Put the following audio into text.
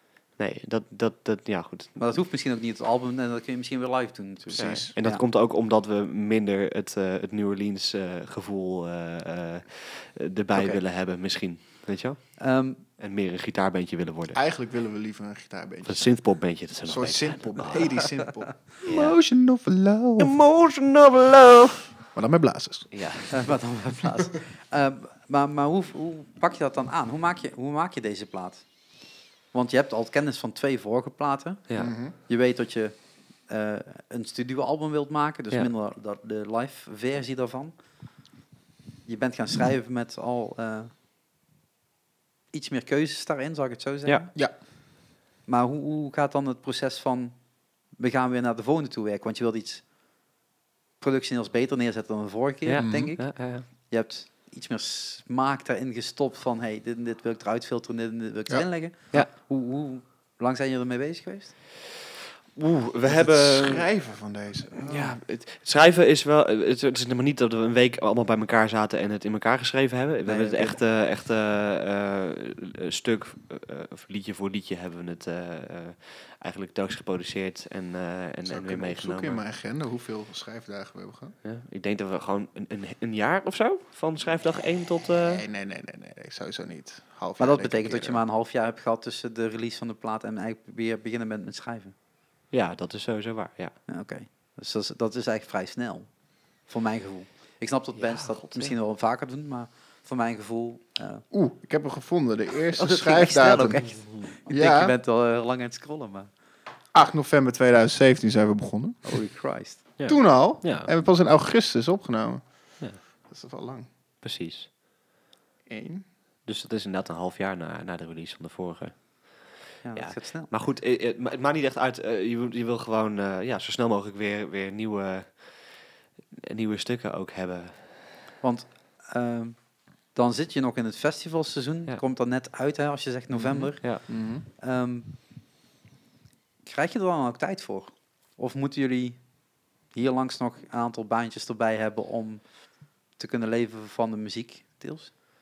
dat, dat, dat, ja goed. Maar dat hoeft misschien ook niet, het album, en dat kun je misschien weer live doen natuurlijk. Precies. En dat Ja. komt ook omdat we minder het, eh, het New Orleans eh, gevoel eh, eh, erbij Oké. willen hebben, misschien. Weet je wel? Ehm, En meer een gitaarbandje willen worden. Ah, Eigenlijk willen we liever een Of gitaarbeentje. een synthpopbandje, dat Een zijn nog soort beter. simpel. Nee, die simpel. Ja. Motion of love. Emotion of love. Maar dan met blazers. Ja. eh, maar dan maar plaats. Ehm, maar maar hoe, hoe pak je dat dan aan? Hoe maak, je, hoe maak je deze plaat? Want je hebt al kennis van twee vorige platen. ja. Mhm. Je weet dat je eh, een studioalbum wilt maken, dus Ja. minder dat, de live versie daarvan. Je bent gaan schrijven met al eh, iets meer keuzes daarin, zou ik het zo zeggen. Ja. Ja. Maar hoe, hoe gaat dan het proces van we gaan weer naar de volgende toe werken? Want je wilt iets productioneels beter neerzetten dan de vorige keer, Ja. Mhm. denk ik. Ja, ja, ja. Je hebt iets meer smaak daarin gestopt van hey, dit, en dit wil ik eruit filteren, dit, en dit wil ik Ja. erin leggen. Ja. Hoe, hoe lang zijn jullie ermee bezig geweest? Oeh, we Het hebben... schrijven van deze. Oh. Ja, het schrijven is wel. eh, Het, het is helemaal niet dat we een week allemaal bij elkaar zaten en het in elkaar geschreven hebben. We Nee, hebben het oké. echt, eh, echt eh, eh, stuk eh, of liedje voor liedje hebben we het eh, eh, eigenlijk thuis geproduceerd en, eh, en, Zou en ik weer kunnen opzoeken in meegenomen. mijn agenda hoeveel schrijfdagen we hebben gehad. Ja, ik denk dat we gewoon een, een, een jaar of zo van schrijfdag 1 tot. eh, Nee, nee, nee, nee, nee, nee, sowieso niet. Half Maar dat jaar, denk betekent ik dat je maar eerder. een half jaar hebt gehad tussen de release van de plaat en eigenlijk weer beginnen bent met schrijven. Ja, dat is sowieso waar. Ja. Ja, Oké. Dus dat is, dat is eigenlijk vrij snel. Voor mijn gevoel. Ik snap dat Ja, bands dat god, misschien wel vaker doen, maar voor mijn gevoel. eh, Oeh, ik heb hem gevonden. De eerste oh, dat ging echt snel ook schrijfdatum. echt. Ik denk, Ja. je bent al heel lang aan het scrollen, maar. 8 november 2017 zijn we begonnen. Holy Christ. Ja. Toen al. Ja. En we hebben pas in augustus opgenomen. Ja. Dat is toch wel lang. Precies. Eén. Dus dat is inderdaad een half jaar na, na de release van de vorige. Ja, Ja. dat gaat snel. Maar goed, eh, eh, ma- het maakt niet echt uit. eh, je, wil- je wil gewoon eh, ja, zo snel mogelijk weer, weer nieuwe, nieuwe stukken ook hebben. Want ehm, dan zit je nog in het festivalseizoen. Ja. Komt dat net uit, hè, als je zegt november. Ja. Ehm, krijg je er dan ook tijd voor? Of moeten jullie hier langs nog een aantal baantjes erbij hebben om te kunnen leven van de muziek, deels?